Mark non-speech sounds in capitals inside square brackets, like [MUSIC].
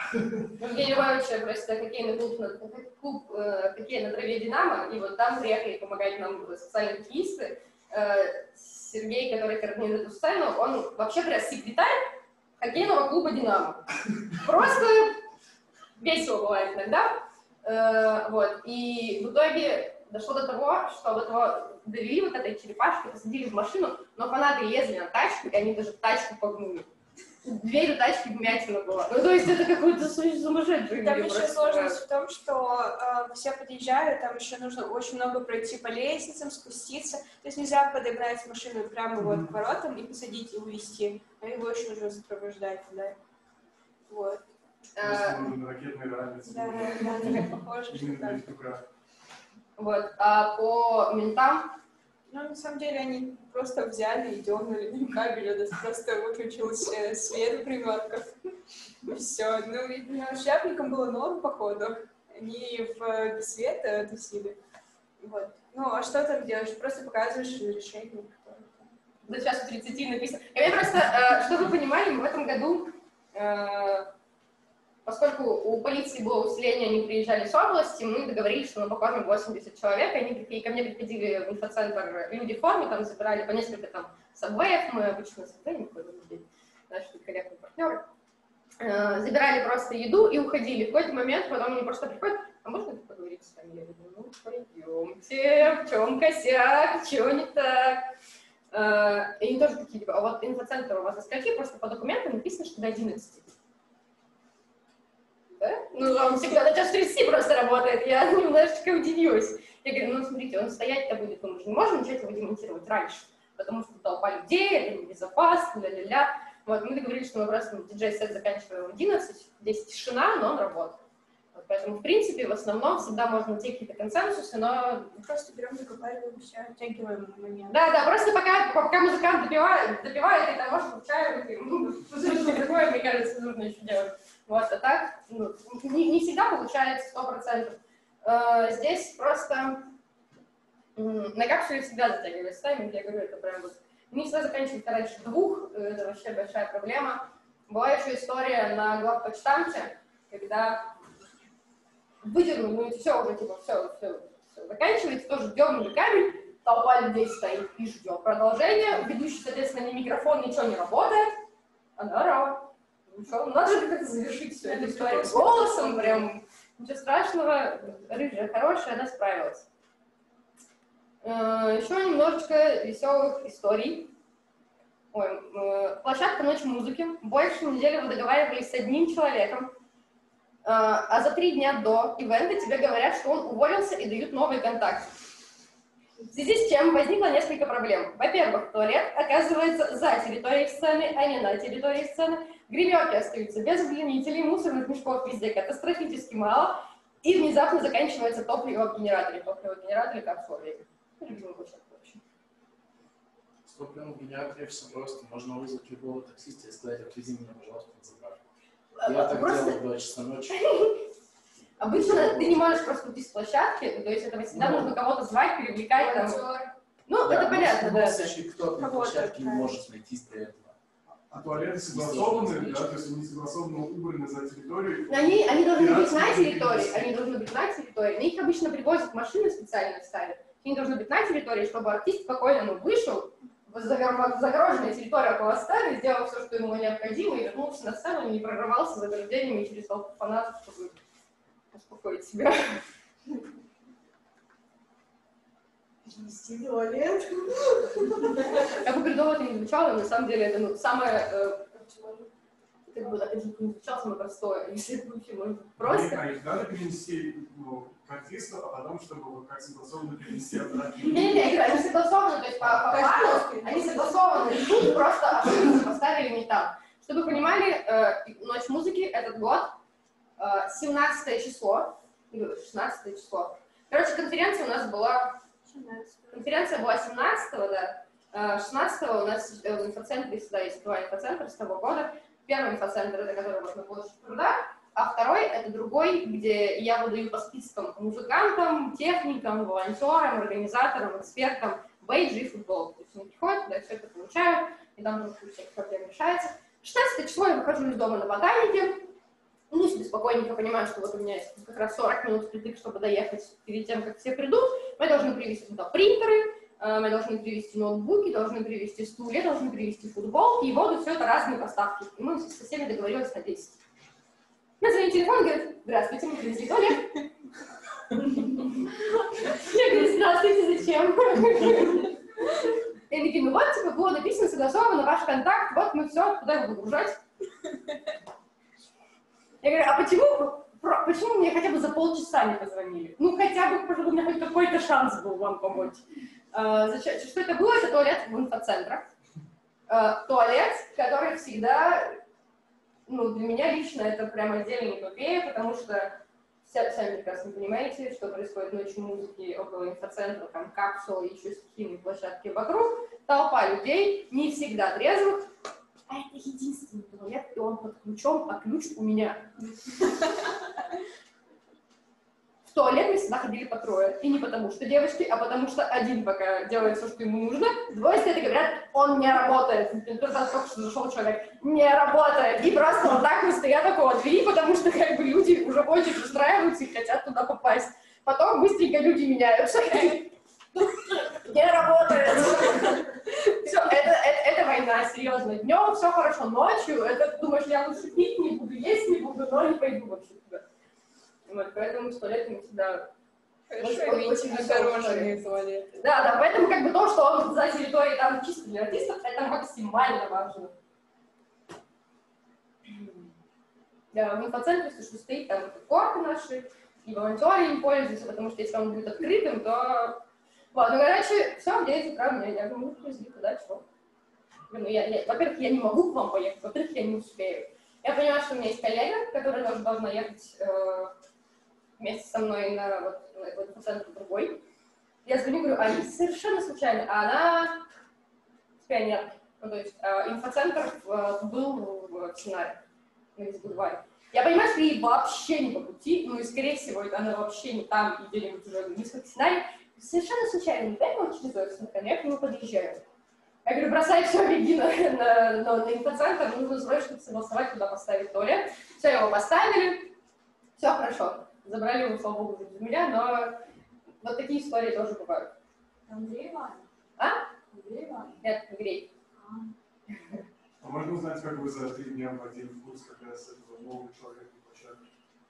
Евгений Иванович просто хоккейный клуб, на, клуб э, хоккей на траве «Динамо», и вот там приехали помогать нам социальные хоккеисты. Э, Сергей, который координирует эту сцену, он вообще прям секретарь хоккейного клуба «Динамо». Просто весело бывает иногда. Э, вот. И в итоге дошло до того, что вот его довели вот этой черепашкой, посадили в машину, но фанаты лезли на тачку, и они даже тачку погнули. Дверь у тачки вмятина была. Ну, то есть это какой-то сумасшедший Там еще сложность в том, что э, все подъезжают, там еще нужно очень много пройти по лестницам, спуститься. То есть нельзя подогнать машину прямо вот к воротам и посадить и увезти. А его еще нужно сопровождать, да. Вот. Просто нужен ракетный ранец. Да, да, да, похоже, что так. Вот. А по ментам Ну, на самом деле, они просто взяли и дернули кабель, у просто выключился э, свет в приметках. И все. Ну, видимо, шляпникам было норм, походу. Они в, э, без света тусили. Вот. Ну, а что там делаешь? Просто показываешь решение. до часу 30 написано. Я просто, э, чтобы вы понимали, мы в этом году э, поскольку у полиции было усиление, они приезжали с области, мы договорились, что мы покормим 80 человек, и они прикли- ко мне приходили в инфоцентр люди в форме, там забирали по несколько там сабвеев, мы обычно сабвеи не ходим наши коллеги партнеры, Э, забирали просто еду и уходили. В какой-то момент потом они просто приходят, а можно поговорить с вами? Я говорю, ну, пойдемте, в чем косяк, чего не так? Э, И они тоже такие, типа, а вот инфоцентр у вас до скольки? Просто по документам написано, что до 11. Да? Ну, он всегда до час 30 просто работает, я [LAUGHS] немножечко удивилась. Я говорю, ну, смотрите, он стоять-то будет, ну, мы же не можем начать его демонтировать раньше, потому что толпа людей, это небезопасно, ля-ля-ля. Вот, мы договорились, что мы просто диджей-сет заканчиваем в 11, здесь тишина, но он работает. Вот, поэтому, в принципе, в основном всегда можно найти какие-то консенсусы, но Просто берем, закупариваемся, оттягиваем момент. да, да, просто пока, пока музыкант допивает, допивает, и того, что чаю выпьем, [LAUGHS] ну, что такое, мне кажется, нужно еще делать. Вот, а так, ну, не, не всегда получается сто процентов. Э, Здесь просто на капсуле всегда затягивается тайминг, я говорю, это прям вот не всегда заканчивается раньше двух, э, это вообще большая проблема. Была еще история на главпочтамте, когда выдернули, ну, все уже, типа, все, все, все, заканчивается, тоже дернули кабель, толпа людей стоит и ждет продолжения, ведущий, соответственно, ни микрофон, ничего не работает, она орала. Надо же как-то завершить всю эту историю голосом, прям, ничего страшного, рыжая хорошая, она справилась. Э, Еще немножечко веселых историй. Ой, э, площадка «Ночь музыки». Больше недели вы договаривались с одним человеком, э, а за три дня до ивента тебе говорят, что он уволился и дают новый контакт. В связи с чем возникло несколько проблем. Во-первых, туалет оказывается за территорией сцены, а не на территории сцены. Гребенки остаются без удлинителей, мусорных мешков везде катастрофически мало. И внезапно заканчивается топливо в генераторе. Топливо в генераторе. Любимый площадка вообще. С топливом в генераторе все просто. Можно вызвать любого таксиста и сказать, отвези меня, пожалуйста, на заправку. Я так А, Просто делал в 2 часа ночи. [LAUGHS] обычно ты не можешь просто уйти с площадки, то есть это всегда Ну. нужно кого-то звать, привлекать. Ну, это но понятно, В любом да. случае, кто-то на площадке не может найтись для этого. А туалеты согласованы, да, то есть они согласованно убраны за территорией. Они, они должны быть на территории, они должны быть на территории. На их обычно привозят машины специально ставят. Они должны быть на территории, чтобы артист спокойно ну, вышел в загор- загороженную территорию около сцены, сделал все, что ему необходимо, и вернулся на сцену, не прорывался заграждениями через толпу фанатов, чтобы успокоить себя. Перенести туалет. Как бы бредово это не звучало, но на самом деле это ну, самое, э, как бы, опять же, не звучало самое простое, если это вообще может быть просто. А их надо перенести ну, к артисту, а потом, чтобы вот как согласованно перенести обратно. Не-не-не, они согласованы, то есть по, по плану, они согласованы, тут просто ошибку поставили не там. Чтобы вы понимали, э, Ночь музыки этот год, э, 17 число, или 16 число. Короче, конференция у нас была, конференция была 17 да, Э, 16 у нас э, в инфоцентре всегда есть два инфоцентра с того года. Первый инфоцентр, это который вот на площади труда, а второй это другой, где я выдаю по спискам музыкантам, техникам, волонтерам, организаторам, экспертам, бейджи и футбол. То есть они приходят, туда все это получают, и там уже куча проблем решается. 16 число я выхожу из дома на ботанике, ну, себе спокойненько понимаю, что вот у меня есть как раз 40 минут впритык, чтобы доехать перед тем, как все придут. Мы должны привезти туда принтеры, э, мы должны привезти ноутбуки, должны привезти стулья, должны привезти футболки и воду, все это разные поставки. И мы со всеми договорились на 10. Я звоню телефон, говорит, здравствуйте, мы привезли туалет. Я говорю, здравствуйте, зачем? И такие, ну вот, типа, было написано, согласовано, ваш контакт, вот мы все, куда его выгружать? Я говорю, а почему, почему мне хотя бы за полчаса не позвонили? Ну, хотя бы, чтобы у меня хоть какой-то шанс был вам помочь. А, зачем- что это было? Это туалет в инфоцентрах. А, туалет, который всегда, ну, для меня лично это прям отдельная эпопея, потому что все, сами прекрасно понимаете, что происходит ночью музыки около инфоцентра, там капсулы, еще стихийные площадки вокруг, толпа людей, не всегда трезвых, а это единственный туалет, и он под ключом, а ключ у меня. Туалет мы всегда ходили по трое. И не потому что девочки, а потому что один пока делает все, что ему нужно. Двое стоят и говорят, он не работает. Только что зашел человек, не работает. И просто вот так мы стоят около двери, потому что как бы люди уже очень устраиваются и хотят туда попасть. Потом быстренько люди меняются. Не работает. Все, это, это, это война, серьезно. Днем все хорошо, ночью, это думаешь, я лучше пить не буду, есть не буду, но не пойду вообще туда. Вот, поэтому с туалетами всегда очень, очень огороженные туалеты. Да, да, поэтому как бы то, что он за территорией там чисто для артистов, это максимально важно. Да, в инфоцентре, что стоит, там корты наши, и волонтеры им пользуются, потому что если он будет открытым, то... Вот, ну, короче, все, в 9 утра меня, я говорю, ну, привезли куда, чего. Ну, я, я, во-первых, я не могу к вам поехать, во-вторых, я не успею. Я понимаю, что у меня есть коллега, которая тоже должна ехать э, вместе со мной на вот, этот центр другой. Я звоню, говорю, а совершенно случайно, а она с пионерки. Ну, то есть э, инфоцентр э, был в, в Синаре, на Бульваре. Я понимаю, что ей вообще не по пути, ну и, скорее всего, она вообще не там и где-нибудь уже близко к Синае. Совершенно случайно, дай вот через офис, я к нему подъезжаю. Я говорю, бросай все, беги на, на, на, на инфоцентр, нужно срочно согласовать, куда поставить туалет. Все, его поставили, все хорошо. Забрали его, слава богу, без меня, но вот такие истории тоже бывают. Андрей Иванович? А? Андрей Иванович? Нет, Андрей. А можно узнать, как вы за три дня вводили в курс как раз этого нового человека площадки?